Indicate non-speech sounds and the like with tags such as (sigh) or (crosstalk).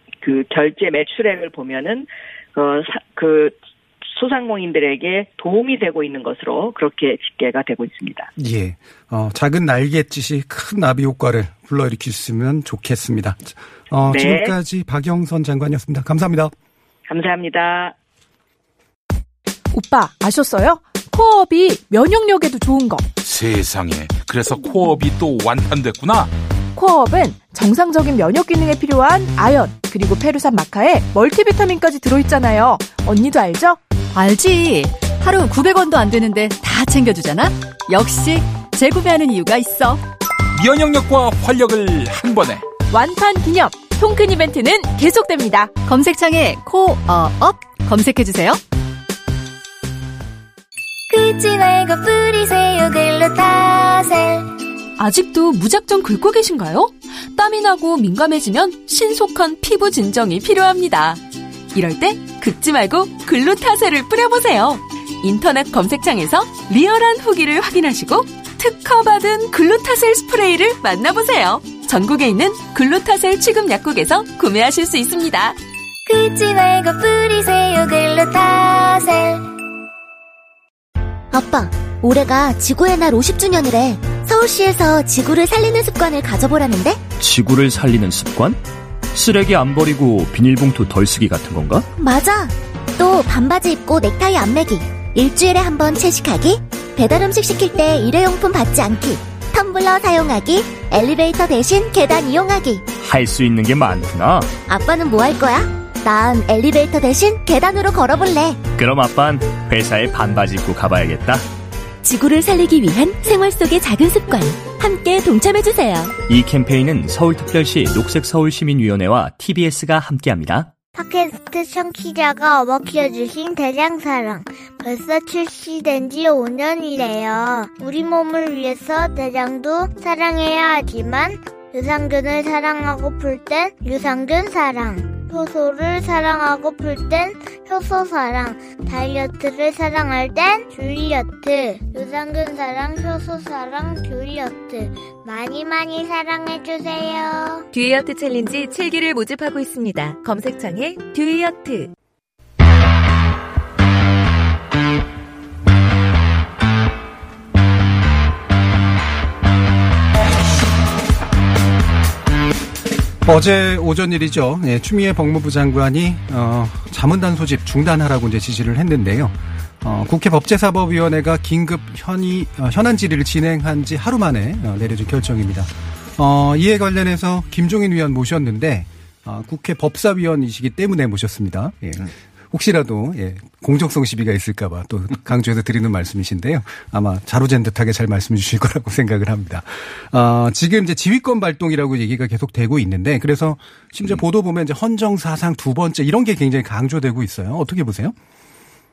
그 결제 매출액을 보면은, 그, 사- 그 소상공인들에게 도움이 되고 있는 것으로 그렇게 집계가 되고 있습니다. 예. 어, 작은 날갯짓이 큰 나비 효과를 불러일으키셨으면 좋겠습니다. 어, 네. 지금까지 박영선 장관이었습니다. 감사합니다. 감사합니다. 오빠 아셨어요? 코업이 면역력에도 좋은 거. 세상에. 그래서 코업이 또 완판됐구나. 코업은 정상적인 면역 기능에 필요한 아연 그리고 페루산 마카에 멀티비타민까지 들어있잖아요. 언니도 알죠? 알지. 하루 900원도 안 되는데 다 챙겨주잖아? 역시 재구매하는 이유가 있어. 면역력과 활력을 한 번에 완판 기념 통큰 이벤트는 계속됩니다. 검색창에 코어업 검색해주세요. 긁지 말고 뿌리세요 글루타셀 아직도 무작정 긁고 계신가요? 땀이 나고 민감해지면 신속한 피부 진정이 필요합니다. 이럴 때 긁지 말고 글루타셀을 뿌려보세요. 인터넷 검색창에서 리얼한 후기를 확인하시고 특허받은 글루타셀 스프레이를 만나보세요. 전국에 있는 글루타셀 취급 약국에서 구매하실 수 있습니다. 긁지 말고 뿌리세요 글루타셀 아빠, 올해가 지구의 날 50주년이래. 서울시에서 지구를 살리는 습관을 가져보라는데? 지구를 살리는 습관? 쓰레기 안 버리고 비닐봉투 덜 쓰기 같은 건가? 맞아. 또 반바지 입고 넥타이 안 매기. 일주일에 한 번 채식하기. 배달 음식 시킬 때 일회용품 받지 않기. 텀블러 사용하기. 엘리베이터 대신 계단 이용하기. 할 수 있는 게 많구나. 아빠는 뭐 할 거야? 난 엘리베이터 대신 계단으로 걸어볼래. 그럼 아빤 회사에 반바지 입고 가봐야겠다. 지구를 살리기 위한 생활 속의 작은 습관. 함께 동참해주세요. 이 캠페인은 서울특별시 녹색서울시민위원회와 TBS가 함께합니다. 팟캐스트 청취자가 어머 키워주신 대장사랑. 벌써 출시된 지 5년이래요. 우리 몸을 위해서 대장도 사랑해야 하지만 유산균을 사랑하고 풀 땐 유산균 사랑. 효소를 사랑하고 풀 땐 효소 사랑. 다이어트를 사랑할 땐 줄리어트. 유산균 사랑, 효소 사랑, 줄리어트. 많이 많이 사랑해주세요. 듀이어트 챌린지 7기를 모집하고 있습니다. 검색창에 듀이어트. 어제 오전 일이죠. 예, 추미애 법무부 장관이 어, 자문단 소집 중단하라고 이제 지시를 했는데요. 어, 국회 법제사법위원회가 긴급 현의, 어, 현안 질의를 진행한 지 하루 만에 어, 내려진 결정입니다. 어, 이에 관련해서 김종인 위원 모셨는데 어, 국회 법사위원이시기 때문에 모셨습니다. 예. 혹시라도 예, 공정성 시비가 있을까봐 또 강조해서 드리는 말씀이신데요. 아마 자로잰 듯하게 잘 말씀해 주실 거라고 (laughs) 생각을 합니다. 어, 지금 이제 지휘권 발동이라고 얘기가 계속 되고 있는데 그래서 심지어 보도 보면 이제 헌정 사상 두 번째 이런 게 굉장히 강조되고 있어요. 어떻게 보세요?